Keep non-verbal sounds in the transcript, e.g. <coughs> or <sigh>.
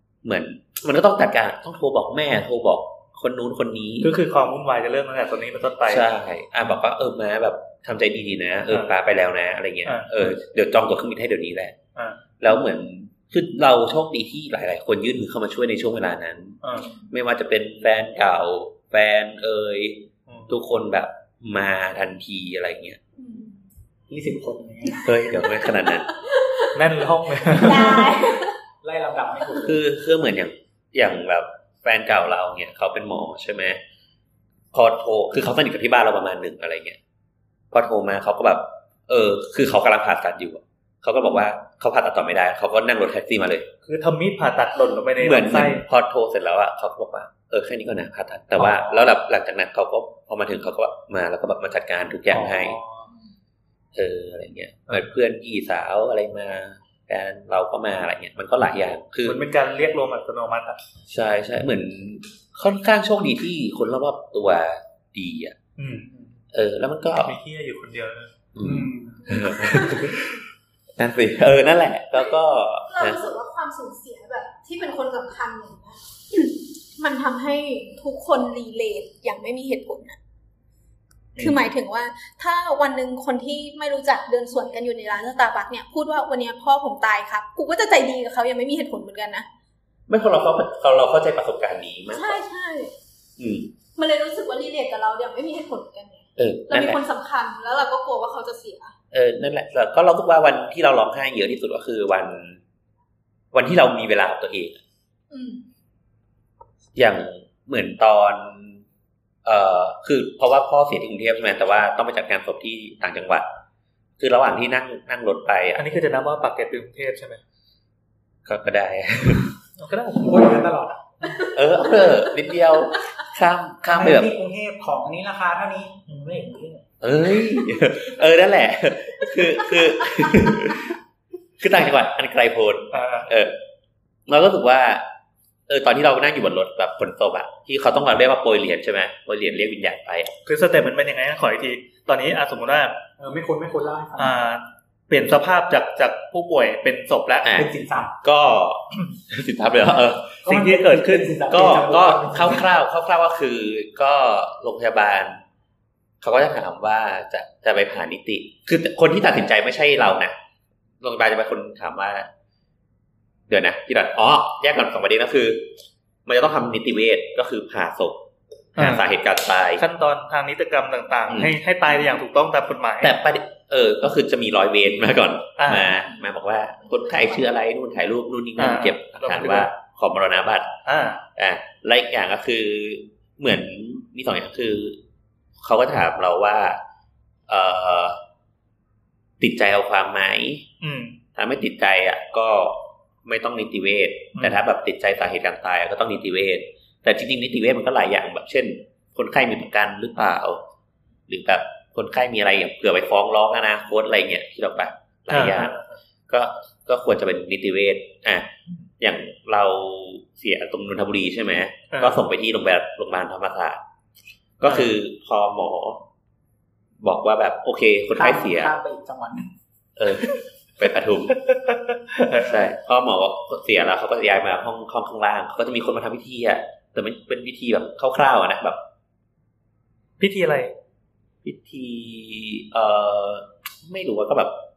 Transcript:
เหมือน มันก็ต้องจัดการต้องโทรบอกแม่โทรบอกคนนู้นคนนี้ ก็คือความวุ่นวายจะเริ่มตั้งแต่ตอนนี้เป็นต้นไป ใช่ อ่ะบอกว่าเออมาแบบทำใจดีๆนะ เออ อ่า ปาไปแล้วนะ อะไรเงี้ย อ่า เออ เดี๋ยวจองตั๋วเครื่องบินให้เดี๋ยวนี้แหละ อ่า แล้วเหมือน คือเราโชคดีที่หลาย ๆ คนยื่นมือเข้ามาช่วยในช่วงเวลานั้น อ่า ไม่ว่าจะเป็นแฟนเก่า แฟนเอ่ย อืม ทุกคนแบบมาทันทีอะไรเงี้ย อืม ยี่สิบคนอย่างเงี้ย เฮ้ยเดี๋ยวไม่ขนาดนั้น แน่นห้องเลย ได้ ไล่ลำดับไม่ถูก คือคือเหมือนอย่างอย่างแบบแฟนเก่าเราเนี่ยเขาเป็นหมอใช่ไหมพอโทรคือเขาสนิทกับที่บ้านเราประมาณหนึ่งอะไรเงี้ยพอโทรมาเขาก็แบบ เออ คือเขากำลังผ่าตัดอยู่อะเขาก็บอกว่าเขาผ่าตัดต่อไม่ได้เขาก็นั่งรถแท็กซี่มาเลย คือทำมีดผ่าตัดหล่นลงไปใน เหมือนเหมื ไส้ อนพอโทรเสร็จแล้วอ่ะเขาก็บอกว่าเออแค่นี้ก็นะผ่าตัดแต่ว่าแล้วหลังหลังจากนั้นเขาก็พอมาถึงเขาก็แบบมาแล้วก็แบบมาจัดการทุกอย่างให้ เอออะไรเงี้ยเหมือนเพื่อนพี่สาวอะไรมาแฟนเราก็มาอะไรเงี้ยมันก็หลายอย่างคือ มันเป็นการเรียกรวมอัตโนมัติอะ ใช่ใช่เหมือนค่อนข้างโชคดีที่คนรอบๆตัวดีอ่ะ อืม เออ แล้วมันก็ มีที่อยู่คนเดียวนะ อื อื ม ม นั่นสิเออนั่นแหละ แล้วก็ เรา นะ รู้สึกว่าความสูญเสียแบบ ที่เป็นคนสำคัญอย่างเงี้ย <clears throat> มันทำให้ทุกคนรีเลทอย่างไม่มีเหตุผลนะคือหมายถึงว่า ถ้าวันหนึ่งคนที่ไม่รู้จักเดินสวนกันอยู่ในร้านสตาร์บัคเนี่ยพูดว่าวันเนี้ยพ่อผมตายครับ กูก็จะใจดีกับเขายังไม่มีเหตุผลเหมือนกันนะ ไม่คนเราเขาเราเราเข้าใจประสบการณ์นี้มากก ใช่ ว่า ใช่ อืม มันเลยรู้สึกว่ารีเลทกับเราเนี่ยไม่มีเหตุผลเหมือนกันไง เออ เรา นั่น มี แหละ คนสำคัญแล้วเราก็กลัวว่าเขาจะเสีย เออนั่นแหละแล้วก็เราคิดว่าวันที่เราร้องไห้เยอะที่สุดก็คือวัน วันที่เรามีเวลากับตัวเอง อืม อย่างเหมือนตอน เอ่อ คือเพราะว่าพ่อเสียที่กรุงเทพใช่ไหมแต่ว่าต้องไปจัดการศพที่ต่างจังหวัด คือระหว่างที่นั่งนั่งรถไปอ่ะ อันนี้คือจะนับว่าปากเกร็ดกรุงเทพใช่ไหม ก็ก็ได้ เอาก็ได้ ผมพูดอย่างนั้นตลอดอะ เออเออนิดเดียว ข้ามข้ามไปแบบ ที่กรุงเทพของนี้ราคาเท่านี้อืมไม่เห็นกรุงเทพ เอ้ย เออนั่นแหละ คือคือ <laughs> คือต่างจังหวัดอันไกลโพ้น อ่า เออ เราก็รู้สึกว่า เออ ตอนที่เรานั่งอยู่บนรถแบบฝนตกอะที่เขาต้องแบบเรียกว่าโปรยเหรียญใช่ไหมโปรยเหรียญเรียกวิญญาณไปอะ คือสเต็ปมันเป็นยังไงนะขออีกที ตอนนี้อ่ะสมมติว่า เออไม่ควรไม่ควรเล่าให้ฟัง อ่า เปลี่ยนสภาพจากจากผู้ป่วยเป็นศพแล้ว อ่ะ เป็นสินทรัพย์ ก็ <coughs> สินทรัพย์เลยเหรอเออ สิ่งที่เกิดขึ้น ป็สิทรัพย์ ก็ก็ค เข้า ร่าวๆคร่าวๆก็คือ ก็โรงพยาบาล เขาก็จะถามว่าจะจะไปผ่านิติ คือคนที่ตัดสินใจไม่ใช่เรานะโรงพยาบาลจะเป็นคนถามว่า เดี๋ยวนะพี่ดอนอ๋อแยกกันสองประเด็นก็คือ มันจะต้องทำนิติเวชก็คือผ่าศพหา อ่า สาเหตุการตาย ขั้นตอนทางนิติกรรมต่าง อืม ๆ ให้ให้ตายไปอย่างถูกต้องตามกฎหมาย แต่ประเด็น เออ ก็คือจะมีร้อยเวรมาก่อน อ่าม มา มาบอกว่าคนไข้ชื่ออะไรนู่นถ่ายรูปนู่นนี่นั่น อ่า เก็บหลักฐานว่าขอมรณบัตร อ่า อ่ะและอีกอย่างก็คือเหมือนมีสองอย่างคือ เขาก็ถามเราว่า เออติดใจเอาความไหม อืม ถ้าไม่ติดใจอ่ะ ก็ไม่ต้องนิติเวช อืม แต่ถ้าแบบติดใจสาเหตุการตายอ่ะก็ต้องนิติเวชแต่จริงๆนิติเวชมันก็หลายอย่างแบบ เช่น คนไข้มีประกันหรือเปล่า หรือแบบคนไข้มีอะไรอย่างเผื่อไปฟ้องร้องอนาคตอะไรเงี้ยที่เราแบบหลายอย่าง ก็ก็ควรจะเป็นนิติเวชอ่ะ อย่างเราเสียตรงนนทบุรีใช่ไหม อ่า ก็ส่งไปที่โรงพยาบาลโรงพยาบาลธรรมศาสตร์ ก็คือพอหมอ บอกว่าแบบโอเค คนไข้เสีย ข้ามไปอีกจังหวัดหนึ่ง เออ ไปป <laughs> ทุม ใช่พอหมอเสียแล้วเขาก็ย้ายมาห้องห้องข้างล่างเขาก็จะมีคนมาทำพิธีอ่ะ แต่มันเป็นพิธีแบบคร่าวๆอะนะแบบ พิธีอะไร พิธีเอ่อไม่รู้ว่าก็แบบ